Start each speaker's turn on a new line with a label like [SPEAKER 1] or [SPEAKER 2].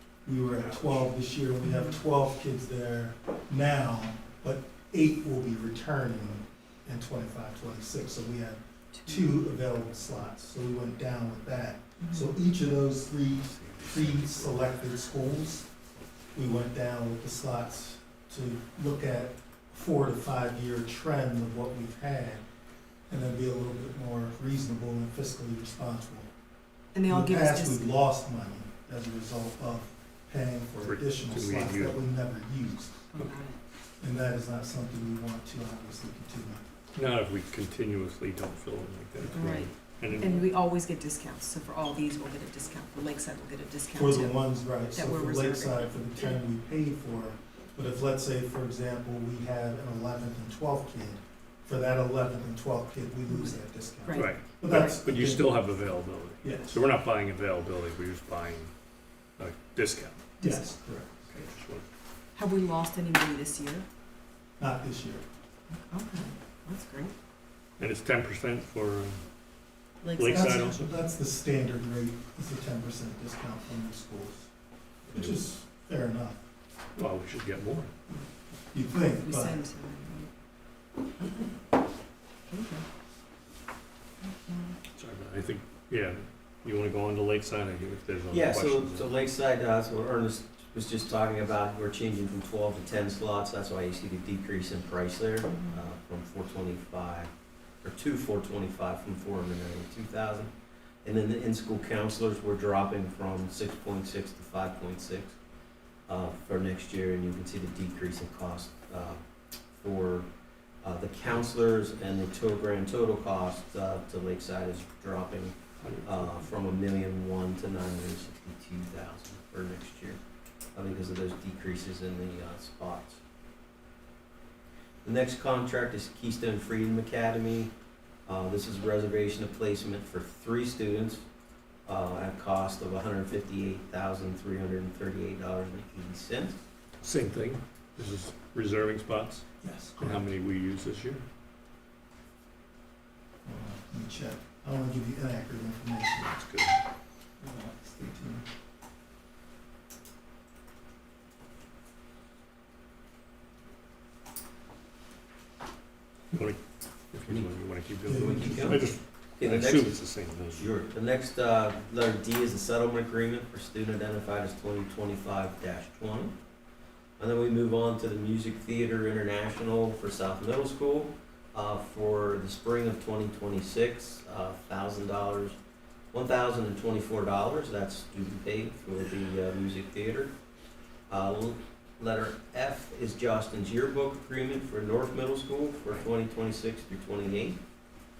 [SPEAKER 1] We were at twelve this year, we have twelve kids there now, but eight will be returning in 25, 26. so we have two available slots, so we went down with that.
[SPEAKER 2] Mm-hmm.
[SPEAKER 1] So each of those three pre-selected schools, we went down with the slots to look at four to five-year trend of what we've had, and then be a little bit more reasonable and fiscally responsible.
[SPEAKER 2] And they all give us
[SPEAKER 1] In the past,
[SPEAKER 2] just,
[SPEAKER 1] we lost money as a result of paying
[SPEAKER 3] For
[SPEAKER 1] for additional
[SPEAKER 3] too many
[SPEAKER 1] slots
[SPEAKER 3] units.
[SPEAKER 1] that we never used,
[SPEAKER 2] oh, got it.
[SPEAKER 1] and that is not something we want to obviously continue.
[SPEAKER 3] Not if we continuously don't fill them like that.
[SPEAKER 2] Right.
[SPEAKER 3] And
[SPEAKER 2] and we always get discounts, so for all these, we'll get a discount, for Lakeside will get a
[SPEAKER 1] For
[SPEAKER 2] discount
[SPEAKER 1] the
[SPEAKER 2] too.
[SPEAKER 1] ones, right, so
[SPEAKER 2] that we're
[SPEAKER 1] for
[SPEAKER 2] reserving.
[SPEAKER 1] Lakeside, for the ten we paid for, but if, let's say, for example, we have an eleventh and twelfth kid, for that eleventh and twelfth kid, we lose that discount.
[SPEAKER 2] Right.
[SPEAKER 3] Right,
[SPEAKER 1] But that's.
[SPEAKER 3] but you still have availability.
[SPEAKER 1] Yes,
[SPEAKER 3] So we're not buying availability, we're just buying a discount.
[SPEAKER 1] yes, correct,
[SPEAKER 3] Okay, just wanted
[SPEAKER 2] Have we lost any money this year?
[SPEAKER 1] not this year,
[SPEAKER 2] Okay, that's great.
[SPEAKER 3] And it's ten percent for, uh,
[SPEAKER 2] Lakeside-
[SPEAKER 3] Lakeside
[SPEAKER 1] That's-
[SPEAKER 3] also?
[SPEAKER 1] That's the standard rate, is the ten percent discount from the schools, which is fair enough,
[SPEAKER 3] well, we should get more.
[SPEAKER 1] you think,
[SPEAKER 2] We
[SPEAKER 1] but
[SPEAKER 2] send to them. Okay.
[SPEAKER 1] Mm-hmm.
[SPEAKER 3] Sorry, but I think, yeah, you wanna go on to Lakeside, I think if there's
[SPEAKER 4] Yeah,
[SPEAKER 3] other
[SPEAKER 4] so,
[SPEAKER 3] questions.
[SPEAKER 4] so Lakeside, uh, that's what Ernest was just talking about, we're changing from twelve to ten slots, that's why you see the decrease in price there, uh,
[SPEAKER 2] Um,
[SPEAKER 4] from four twenty-five, or to four twenty-five from four hundred and two thousand. And then the in-school counselors, we're dropping from six point six to five point six, uh, for next year, and you can see the decrease in cost, uh, for, uh, the counselors and the total, grand total cost, uh, to Lakeside is dropping uh, from a million one to nine hundred sixty-two thousand for next year, uh, because of those decreases in the, uh, spots. The next contract is Keystone Freedom Academy. Uh, this is reservation of placement for three students, uh, at a cost of hundred and fifty-eight thousand, three hundred and thirty-eight dollars and eighty cents.
[SPEAKER 3] Same thing, this is reserving spots,
[SPEAKER 1] yes,
[SPEAKER 3] and
[SPEAKER 1] correct.
[SPEAKER 3] how many we use this year?
[SPEAKER 1] Uh, Let me check, I don't wanna give you inaccurate information.
[SPEAKER 3] That's good.
[SPEAKER 1] Uh, Stay tuned.
[SPEAKER 3] You wanna- If you want, you wanna keep
[SPEAKER 1] Yeah,
[SPEAKER 3] doing
[SPEAKER 1] we
[SPEAKER 4] can
[SPEAKER 3] it?
[SPEAKER 4] go.
[SPEAKER 3] I just, I
[SPEAKER 4] Okay, the next
[SPEAKER 3] assume it's the same as
[SPEAKER 4] Sure. The next, uh, letter D is a settlement agreement for student identified as twenty twenty-five twenty. And then we move on to the Music Theater International for South Middle School, uh, for the spring of twenty twenty-six, uh, thousand dollars, one thousand and twenty-four dollars, that's student paid for the, uh, music theater. Uh, l- letter F is Justin's yearbook agreement for North Middle School for twenty twenty-six through twenty-eight.